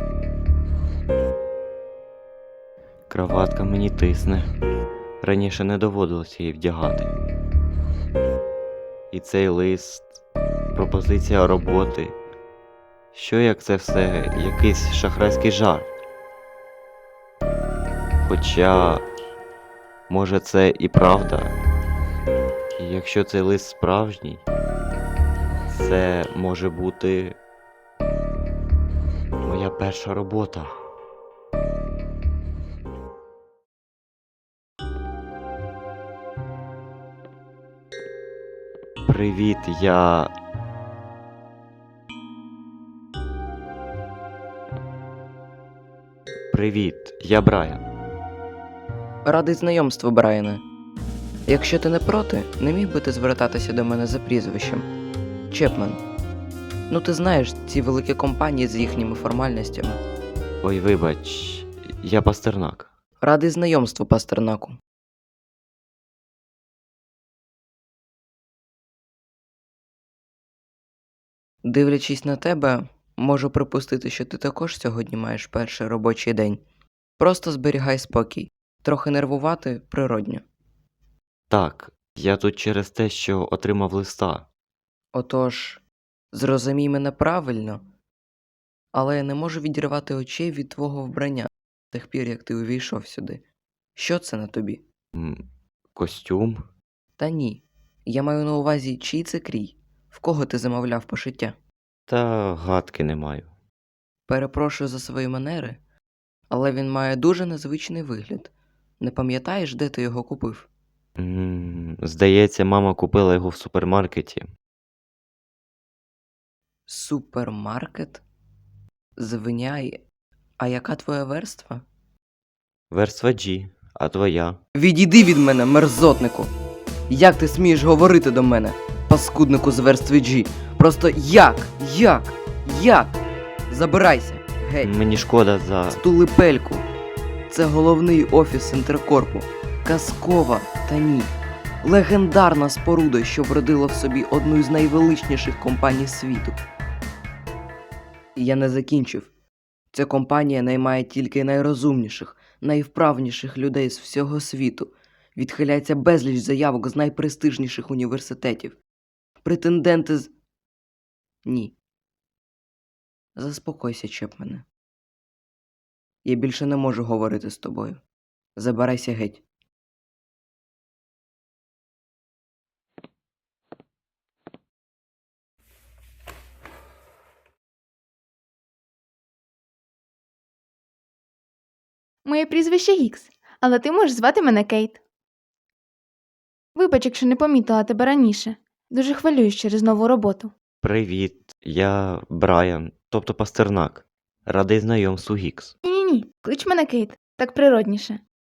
Краватка мені тисне. Раніше не доводилося її вдягати. І цей лист, пропозиція роботи. Що як це все якийсь шахрайський жарт? Хоча, може, це і правда. Якщо цей лист справжній, це може бути моя перша робота. Привіт, я. Привіт, я Брайан. Радий знайомству, Брайане. Якщо ти не проти, не міг би ти звертатися до мене за прізвищем. Чепмен. Ну ти знаєш, ці великі компанії з їхніми формальностями. Ой, вибач, я пастернак. Радий знайомству, пастернаку. Дивлячись на тебе, можу припустити, що ти також сьогодні маєш перший робочий день. Просто зберігай спокій. Трохи нервувати природньо. Так, я тут через те, що отримав листа. Отож, зрозумій мене правильно, але я не можу відірвати очей від твого вбрання з тих пір, як ти увійшов сюди. Що це на тобі? М, Костюм? Та ні. Я маю на увазі, чий це крій, в кого ти замовляв пошиття. Та гадки не маю. Перепрошую за свої манери, але він має дуже незвичний вигляд. Не пам'ятаєш, де ти його купив? М, Здається, мама купила його в супермаркеті. Супермаркет? Звиняй. А яка твоя верства? Верства G, а твоя? Відійди від мене, мерзотнику! Як ти смієш говорити до мене, паскуднику з верстви G? Просто як? Як? Як? Забирайся! Геть! Мені шкода за. Стулипельку. Це головний офіс Інтеркорпу. Казкова та ні. Легендарна споруда, що вродила в собі одну з найвеличніших компаній світу. Я не закінчив. Ця компанія наймає тільки найрозумніших, найвправніших людей з всього світу. Відхиляється безліч заявок з найпрестижніших університетів. Претенденти з. Ні. Заспокойся, Чепмене. Я більше не можу говорити з тобою. Забирайся геть. Моє прізвище Гікс, але ти можеш звати мене Кейт. Вибач, якщо не помітила тебе раніше. Дуже хвилююсь через нову роботу. Привіт, я Брайан, тобто пастернак. Радий знайомству Гікс. Ні, ні, ні, клич мене Кейт, так природніше.